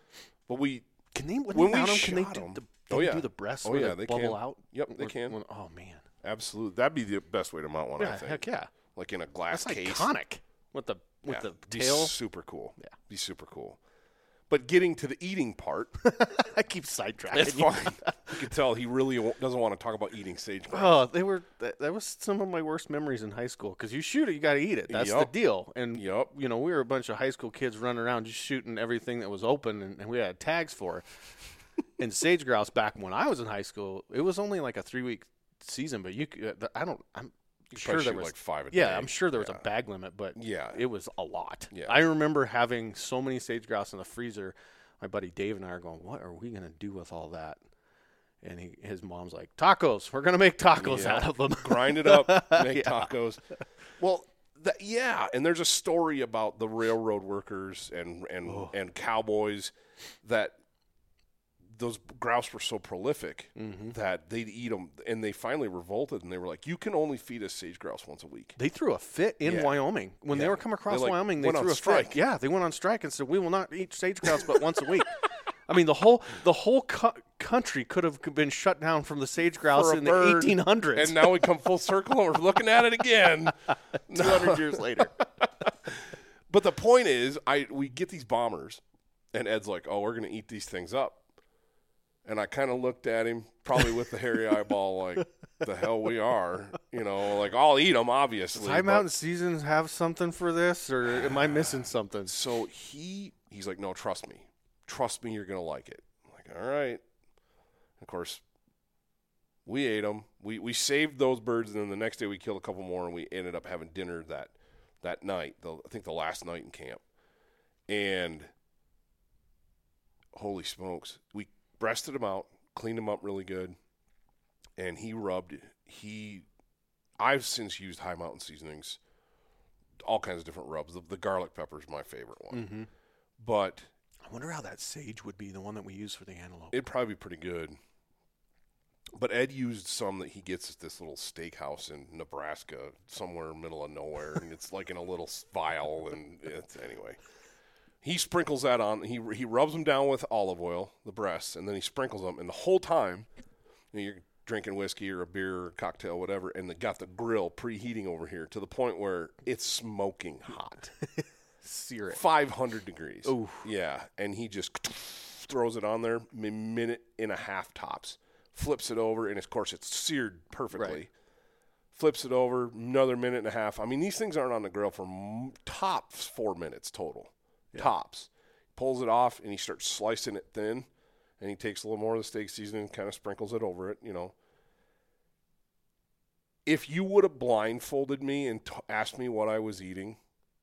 But we, Can they when, When they we mount 'em, can they shot do 'em- the, Oh, they yeah. do the breasts? Oh, where yeah, they, they bubble can. out. Yep, they When- can. when- oh man, absolutely. That'd be the best way to mount one. I yeah, think. heck yeah, Like in a glass that's case. iconic with the with Yeah, the be tail. Super cool. Yeah. Be super cool. But getting to the eating part, I keep sidetracking. it's you. fine. you can tell he really wa- doesn't want to talk about eating sage grouse. Oh, they were that, that was some of my worst memories in high school because you shoot it, you got to eat it. That's Yup. the deal. And Yup. you know, we were a bunch of high school kids running around just shooting everything that was open, and, and we had tags for. it. and sage grouse back when I was in high school, it was only like a three week season, but you, c- uh, I don't, I'm You could sure probably there shoot was like five a day. yeah, I'm sure there was Yeah. a bag limit, but Yeah. it was a lot. Yeah. I remember having so many sage grouse in the freezer. My buddy Dave and I are going, what are we going to do with all that? And he, his mom's like, tacos. We're going to make tacos Yeah. out of them. grind it up, make tacos. Well, that, yeah, and there's a story about the railroad workers and and and cowboys that those grouse were so prolific that they'd eat them, and they finally revolted, and they were like, "You can only feed us sage grouse once a week." They threw a fit in Yeah. Wyoming when Yeah. they were come across They, like, Wyoming. They went on threw a strike. fit. Yeah, they went on strike and said we will not eat sage grouse but once a week. I mean, the whole the whole co- country could have been shut down from the sage grouse For a in bird. the 1800s. And now we come full circle, and we're looking at it again. 200 years later, But the point is, I we get these bombers, and Ed's like, "Oh, we're gonna eat these things up," and I kind of looked at him, probably with the hairy eyeball, like, "The hell we are," you know, like I'll eat them, obviously. time but- out and seasons have something for this, or am I missing something? So he he's like, "No, trust me, trust me, you're gonna like it." I'm like, all right. Of course, we ate them. We we saved those birds, and then the next day we killed a couple more, and we ended up having dinner that that night. The, I think the last night in camp, and holy smokes, we breasted him out, cleaned him up really good, and he rubbed he. I've since used high mountain seasonings, all kinds of different rubs. The, the garlic pepper is my favorite one, but I wonder how that sage would be the one that we use for the antelope. It'd probably be pretty good. But Ed used some that he gets at this little steakhouse in Nebraska, somewhere in the middle of nowhere, and it's like in a little s- vial. And it's, anyway, he sprinkles that on. He he rubs them down with olive oil, the breasts, and then he sprinkles them. And the whole time, you know, you're drinking whiskey or a beer or a cocktail, whatever, and they got the grill preheating over here to the point where it's smoking hot. Sear it. 500 degrees. Oh, Yeah. And he just throws it on there, a minute and a half tops, flips it over, and of course it's seared perfectly. Right. Flips it over, another minute and a half. I mean, these things aren't on the grill for m- tops four minutes total. Tops. Pulls it off, and he starts slicing it thin, and he takes a little more of the steak seasoning and kind of sprinkles it over it, you know if you would have blindfolded me and t- asked me what I was eating